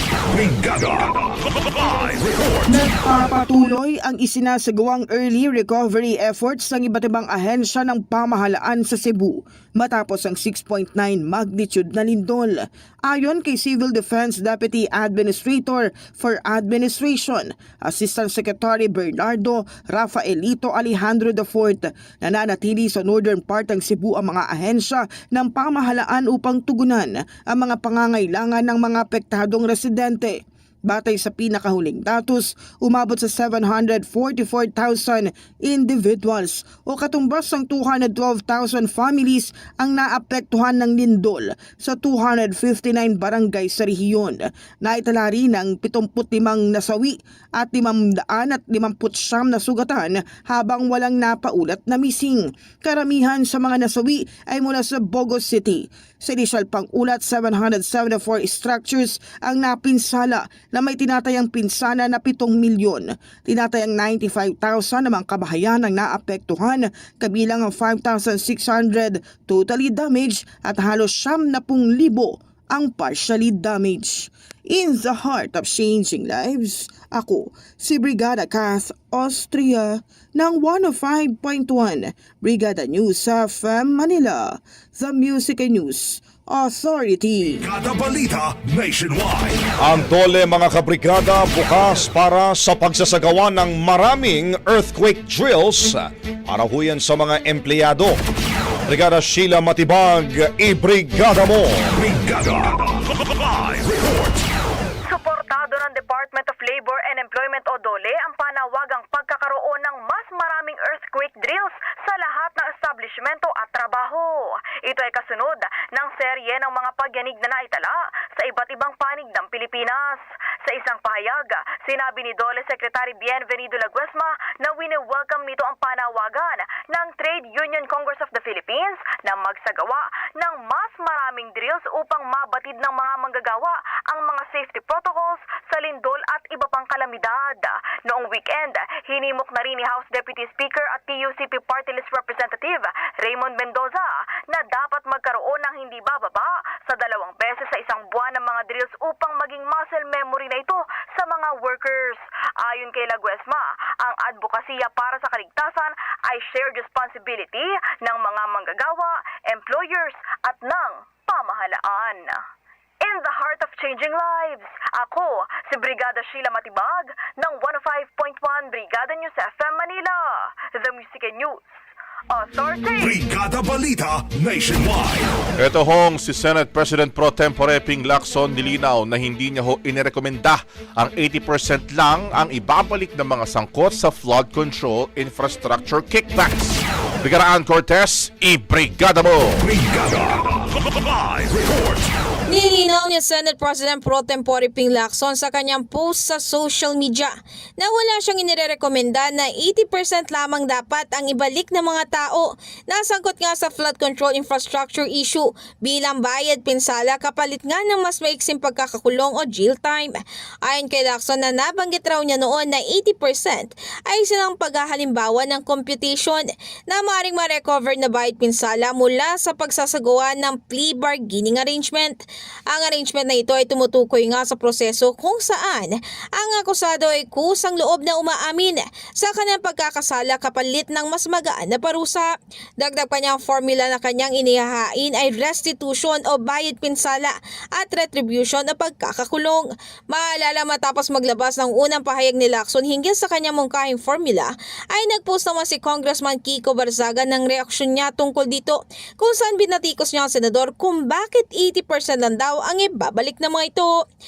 Brigada. Nagpapatuloy ang isinasagawang early recovery efforts ng iba't ibang ahensya ng pamahalaan sa Cebu matapos ang 6.9 magnitude na lindol. Ayon kay Civil Defense Deputy Administrator for Administration, Assistant Secretary Bernardo Rafaelito Alejandro IV, nananatili sa northern part ng Cebu ang mga ahensya ng pamahalaan upang tugunan ang mga pangangailangan ng mga apektadong residente. Batay sa pinakahuling datos, umabot sa 744,000 individuals o katumbas ng 212,000 families ang naapektuhan ng lindol sa 259 barangay sa rehiyon. Naitala rin ng 75 nasawi at 559 na sugatan habang walang napaulat na missing. Karamihan sa mga nasawi ay mula sa Bogo City. Sa initial pang ulat, 774 structures ang napinsala na may tinatayang pinsana na 7 milyon. Tinatayang 95,000 na mga kabahayan ang naapektuhan, kabilang ang 5,600 totally damaged at halos 70,000 ang partially damaged. In the heart of changing lives, ako si Brigada Kath Austria ng 105.1 Brigada News of Manila, the Music and News Authority. Kada balita nationwide. Ang Dole mga kabrigada bukas para sa pagsasagawa ng maraming earthquake drills para huyan sa mga empleyado. Brigada Sheila Matibag, i-brigada mo! Brigada. Live report. Suportado ng Department of Labor and Employment o DOLE ang panawagang pagkakaroon ng mas maraming earthquake drills sa lahat ng establishmento at trabaho. Ito ay kasunod ng serye ng mga pagyanig na naitala sa iba't ibang panig ng Pilipinas. Sa isang pahayag, sinabi ni DOLE Secretary Bienvenido Laguesma na wini-welcome nito ang panawagan ng Trade Union Congress of the Philippines na magsagawa ng mas maraming drills upang mabatid ng mga manggagawa ang mga safety protocols sa lindol at iba pang kalamidad. Noong weekend, hinimok na rin ni House Deputy Speaker at TUCP Party List Representative Raymond Mendoza na dapat magkaroon ng hindi bababa sa dalawang beses sa isang buwan ng mga drills upang maging muscle memory na ito sa mga workers. Ayon kay Laguesma, ang advokasya para sa kaligtasan ay shared responsibility ng mga manggagawa, employers at ng pamahalaan. In the heart of changing lives, ako si Brigada Sheila Matibag ng 105.1 Brigada News FM Manila, The Music News Authority. Brigada balita nationwide. Ito hong si Senate President Pro Tempore Ping Lacson nilinaw na hindi niya ho inirekomenda ang 80% lang ang ibabalik ng mga sangkot sa flood control infrastructure kickbacks. Brigada Ann Cortez, i-brigada mo! Brigada. Live report. Nilinaw ni Senate President Pro Tempore Ping Lacson sa kanyang post sa social media na wala siyang inirekomenda na 80% lamang dapat ang ibalik ng mga tao na sangkot nga sa flood control infrastructure issue bilang bayad pinsala kapalit nga ng mas maiksing pagkakakulong o jail time. Ayon kay Lacson na nabanggit raw niya noon na 80% ay silang paghahalimbawa ng computation na maaaring ma-recover na bayad pinsala mula sa pagsasagawa ng plea bargaining arrangement. Ang arrangement na ito ay tumutukoy nga sa proseso kung saan ang akusado ay kusang loob na umaamin sa kanyang pagkakasala kapalit ng mas magaan na parusa. Dagdag pa niya ang formula na kanyang inihahain ay restitution o bayad pinsala at retribution o pagkakakulong. Maalala matapos maglabas ng unang pahayag ni Lacson hinggil sa kanyang mungkahing formula ay nagpost naman si Congressman Kiko Barzaga ng reaksyon niya tungkol dito kung saan binatikos niya ang senador kung bakit 80% lang daw ang ibabalik ng mga ito.